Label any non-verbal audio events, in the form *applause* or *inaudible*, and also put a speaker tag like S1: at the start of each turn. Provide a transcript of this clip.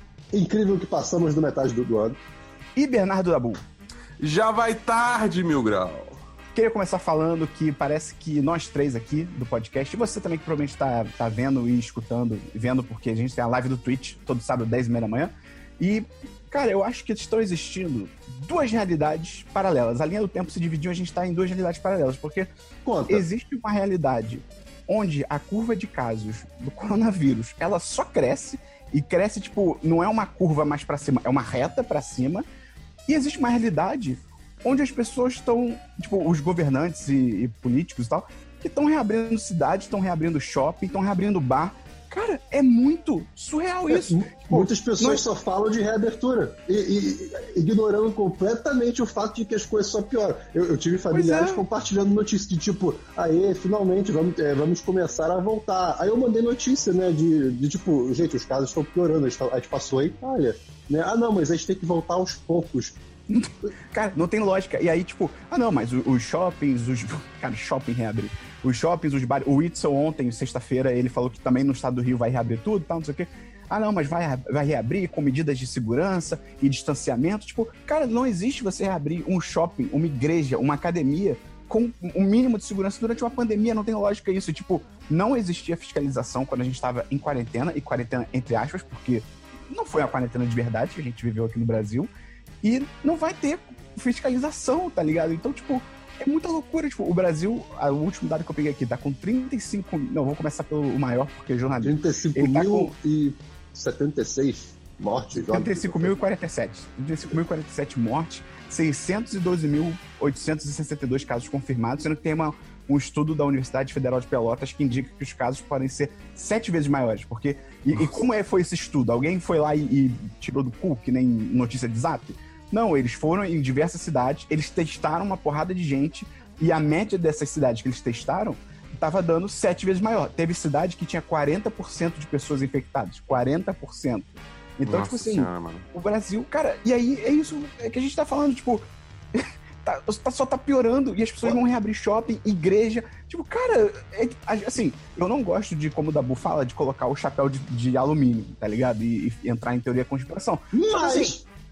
S1: Incrível que passamos do metade do, do ano.
S2: E Bernardo Dabu.
S3: Já vai tarde, mil grau.
S2: Queria começar falando que parece que nós três aqui do podcast, e você também que provavelmente está tá vendo e escutando, vendo porque a gente tem a live do Twitch todo sábado, 10 e meia da manhã. E, cara, eu acho que estão existindo duas realidades paralelas. A linha do tempo se dividiu, a gente está em duas realidades paralelas, porque
S1: Conta.
S2: existe uma realidade onde a curva de casos do coronavírus, ela só cresce e cresce tipo, não é uma curva mais para cima, é uma reta para cima. E existe uma realidade onde as pessoas estão, tipo, os governantes e, e políticos e tal, que estão reabrindo cidades, estão reabrindo shopping, estão reabrindo bar. Cara, é muito surreal
S1: É,
S2: isso. Tipo,
S1: Muitas pessoas
S2: nós-
S1: só falam de reabertura e, e- ignorando completamente o fato de que as coisas só pioram. Eu, eu tive familiares
S2: é.
S1: compartilhando notícias de tipo, aê, finalmente vamos, é, vamos começar a voltar. Aí eu mandei notícia, né, de, de tipo, gente, os casos estão piorando. A gente, a gente passou a Itália, né? Ah, não, mas a gente tem que voltar aos poucos. *laughs*
S2: Cara, não tem lógica. E aí, tipo, ah, não, mas os shoppings, os. *laughs* Cara, shopping reabrir. Os shoppings, os bares. O Whitson ontem, sexta-feira, ele falou que também no estado do Rio vai reabrir tudo tal, não sei o quê. Ah, não, mas vai, vai reabrir com medidas de segurança e distanciamento. Tipo, cara, não existe você reabrir um shopping, uma igreja, uma academia com um mínimo de segurança durante uma pandemia. Não tem lógica isso. Tipo, não existia fiscalização quando a gente estava em quarentena, e quarentena entre aspas, porque não foi uma quarentena de verdade que a gente viveu aqui no Brasil. E não vai ter fiscalização, tá ligado? Então, tipo, é muita loucura. Tipo, o Brasil, o último dado que eu peguei aqui, tá com 35. Não, vou começar pelo maior, porque é jornalista.
S1: 35
S2: Ele tá
S1: mil
S2: com-
S1: e 76 mortes. óbvio.
S2: 35.047. 35.047 mortes, 612.862 casos confirmados, sendo que tem uma, um estudo da Universidade Federal de Pelotas que indica que os casos podem ser sete vezes maiores. Porque, e, e como é, foi esse estudo? Alguém foi lá e, e tirou do cu, que nem notícia de zap? Não, eles foram em diversas cidades, eles testaram uma porrada de gente, e a média dessas cidades que eles testaram estava dando sete vezes maior. Teve cidade que tinha 40% de pessoas infectadas. 40%. Então,
S3: Nossa
S2: tipo assim,
S3: senhora,
S2: o Brasil, cara, e aí é isso é que a gente tá falando, tipo, *laughs* tá- tá- só tá piorando e as pessoas vão reabrir shopping, igreja. Tipo, cara, é- assim, eu não gosto de, como o Dabu fala, de colocar o chapéu de, de alumínio, tá ligado? E, e entrar em teoria da conspiração. Só que,
S1: Mas
S2: assim,